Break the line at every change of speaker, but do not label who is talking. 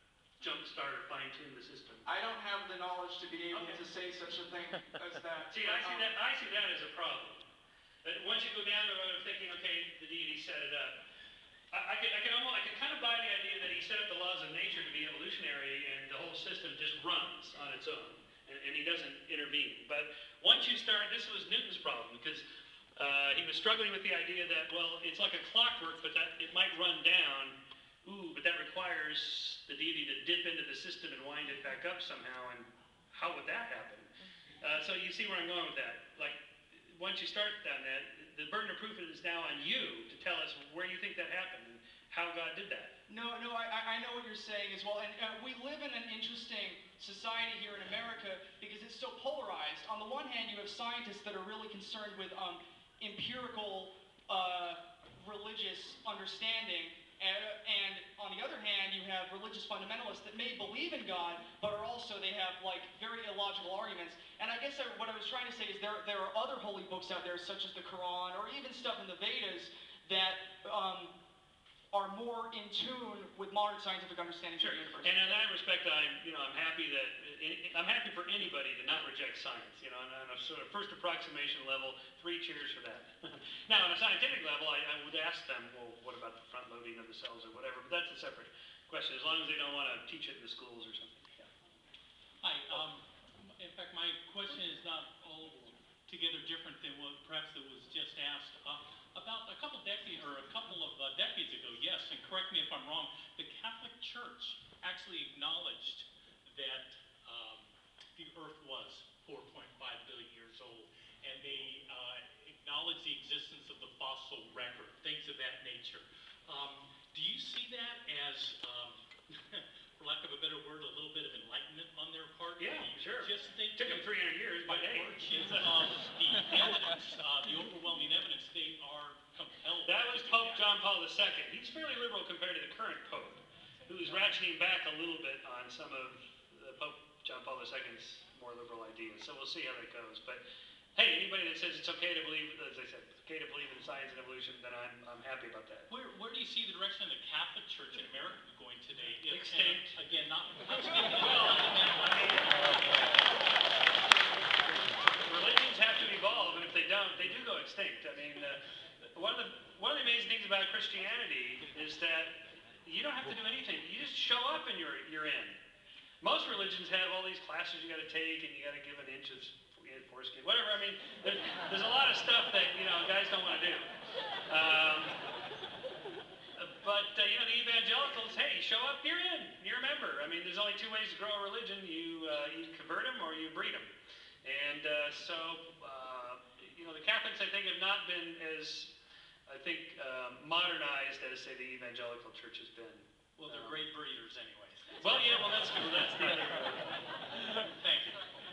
jumpstart or fine-tune the system?
I don't have the knowledge to be able
Okay.
to say such a thing as that.
See, I see
Um,
that, I see that as a problem. That once you go down the road of thinking, okay, the deity set it up, I, I can, I can almost, I can kind of buy the idea that he set up the laws of nature to be evolutionary and the whole system just runs on its own, and, and he doesn't intervene. But once you start, this was Newton's problem, because uh, he was struggling with the idea that, well, it's like a clockwork, but that it might run down. Ooh, but that requires the deity to dip into the system and wind it back up somehow, and how would that happen? Uh, so you see where I'm going with that. Like, once you start down that, the burden of proof is now on you to tell us where you think that happened and how God did that.
No, no, I, I- know what you're saying as well. And uh, we live in an interesting society here in America because it's so polarized. On the one hand, you have scientists that are really concerned with um, empirical uh, religious understanding. And, on the other hand, you have religious fundamentalists that may believe in God, but are also, they have like very illogical arguments. And I guess I, what I was trying to say is there, there are other holy books out there, such as the Quran, or even stuff in the Vedas, more in tune with modern scientific understanding
Sure.
of the universe.
And in that respect, I'm, you know, I'm happy that I'm happy for anybody to not reject science. You know, on a sort of first approximation level, three cheers for that. now, on a scientific level, I, I would ask them, well, what about the front loading of the cells or whatever? But that's a separate question. As long as they don't want to teach it in the schools or something. Yeah.
Hi, um, in fact, my question is not altogether different than what perhaps that was just asked. Uh, about a couple decades, or a couple of uh, decades ago, yes, and correct me if I'm wrong, the Catholic Church actually acknowledged that um, the Earth was 4.5 billion years old, and they uh, acknowledged the existence of the fossil record, things of that nature. Um, do you see that as, um, for lack of a better word, a little bit of enlightenment on their part?
Yeah, sure.
Just think
Took them 300 years, but hey.
of the evidence, uh, the overwhelming evidence, they are compelled.
That was Pope. John Paul II. He's fairly liberal compared to the current Pope, who's ratcheting back a little bit on some of the Pope John Paul II's more liberal ideas. So we'll see how that goes. But hey, anybody that says it's okay to believe, as I said, it's okay to believe in science and evolution, then I'm, I'm happy about that.
Where, where do you see the direction of the Catholic Church in America going today? If-
Extinct.
and Again, not, not
Religions have to evolve, and if they don't, they do go extinct. I mean, uh, one of the one of the amazing things about Christianity is that you don't have to do anything. You just show up and you're you're in. Most religions have all these classes you got to take, and you got to give an inch of foreskin, whatever. I mean, there's, there's a lot of stuff that you know guys don't want to do. Um, but uh, you know, the evangelicals, hey, show up, you're in, you're a member. I mean, there's only two ways to grow a religion: you uh, you convert them or you breed them. And uh, so, uh, you know, the Catholics, I think, have not been as, I think, um, modernized as, say, the evangelical church has been.
Well, they're great breeders anyways.
Well, yeah, well, that's good. That's the other.
Thank you.